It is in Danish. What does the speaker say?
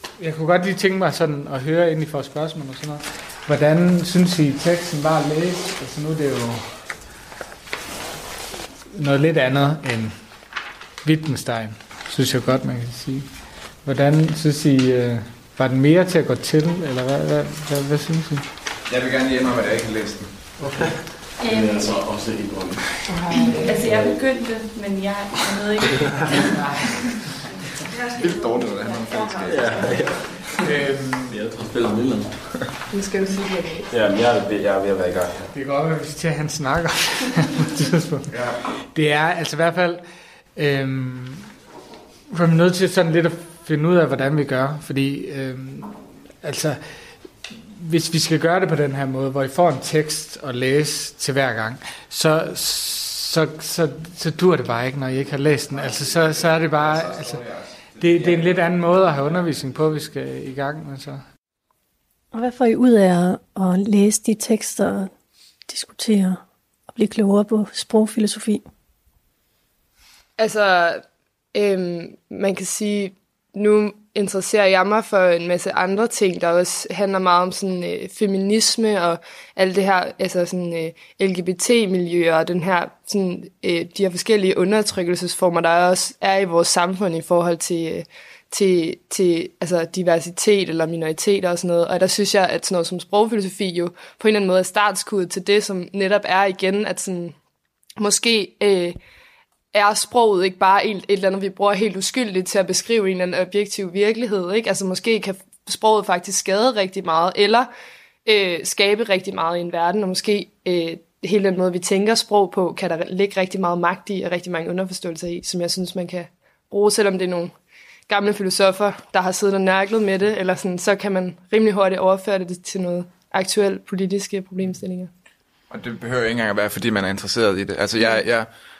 jeg kunne godt lige tænke mig sådan at høre, ind i for spørgsmål og sådan noget. Hvordan synes I, teksten var at læse? Altså nu er det jo noget lidt andet end Wittgenstein, synes jeg godt, man kan sige. Hvordan synes I, øh, var den mere til at gå til, eller hvad, hvad, hvad, hvad synes I? Jeg vil gerne hjemme at jeg ikke har læst den. Okay. Um, det er altså også ikke godt. Altså, jeg begyndte, men jeg, jeg ved ikke. det er lidt dårligt, når det handler om. Ja, ja. Øhm, jeg tror, spiller Milan. Nu skal du sige det. Ja, men jeg, jeg er ved at være i gang. Det kan godt være, hvis han snakker ja. Det er altså i hvert fald... Øhm, for man nødt til sådan lidt at finde ud af, hvordan vi gør. Fordi, øhm, altså, hvis vi skal gøre det på den her måde, hvor I får en tekst at læse til hver gang, så, så, så, så dur det bare ikke, når I ikke har læst den. Altså, så, så er det bare... Altså, det, det er en lidt anden måde at have undervisning på, vi skal i gang med så. Og hvad får I ud af at, at læse de tekster og diskutere og blive klogere på sprogfilosofi? Altså, øhm, man kan sige, nu interesserer jeg mig for en masse andre ting, der også handler meget om sådan øh, feminisme og alt det her, altså sådan øh, LGBT-miljøer og den her, sådan, øh, de her forskellige undertrykkelsesformer, der også er i vores samfund i forhold til, øh, til, til altså diversitet eller minoriteter og sådan noget. Og der synes jeg, at sådan noget som sprogfilosofi jo på en eller anden måde er startskuddet til det, som netop er igen, at sådan, måske... Øh, er sproget ikke bare et, et eller andet, vi bruger helt uskyldigt til at beskrive en eller anden objektiv virkelighed. Ikke? Altså måske kan sproget faktisk skade rigtig meget, eller øh, skabe rigtig meget i en verden, og måske øh, hele den måde, vi tænker sprog på, kan der ligge rigtig meget magt i, og rigtig mange underforståelser i, som jeg synes, man kan bruge, selvom det er nogle gamle filosofer, der har siddet og nærklet med det, eller sådan, så kan man rimelig hurtigt overføre det til noget aktuelt politiske problemstillinger. Og det behøver ikke engang at være, fordi man er interesseret i det. Altså, jeg, jeg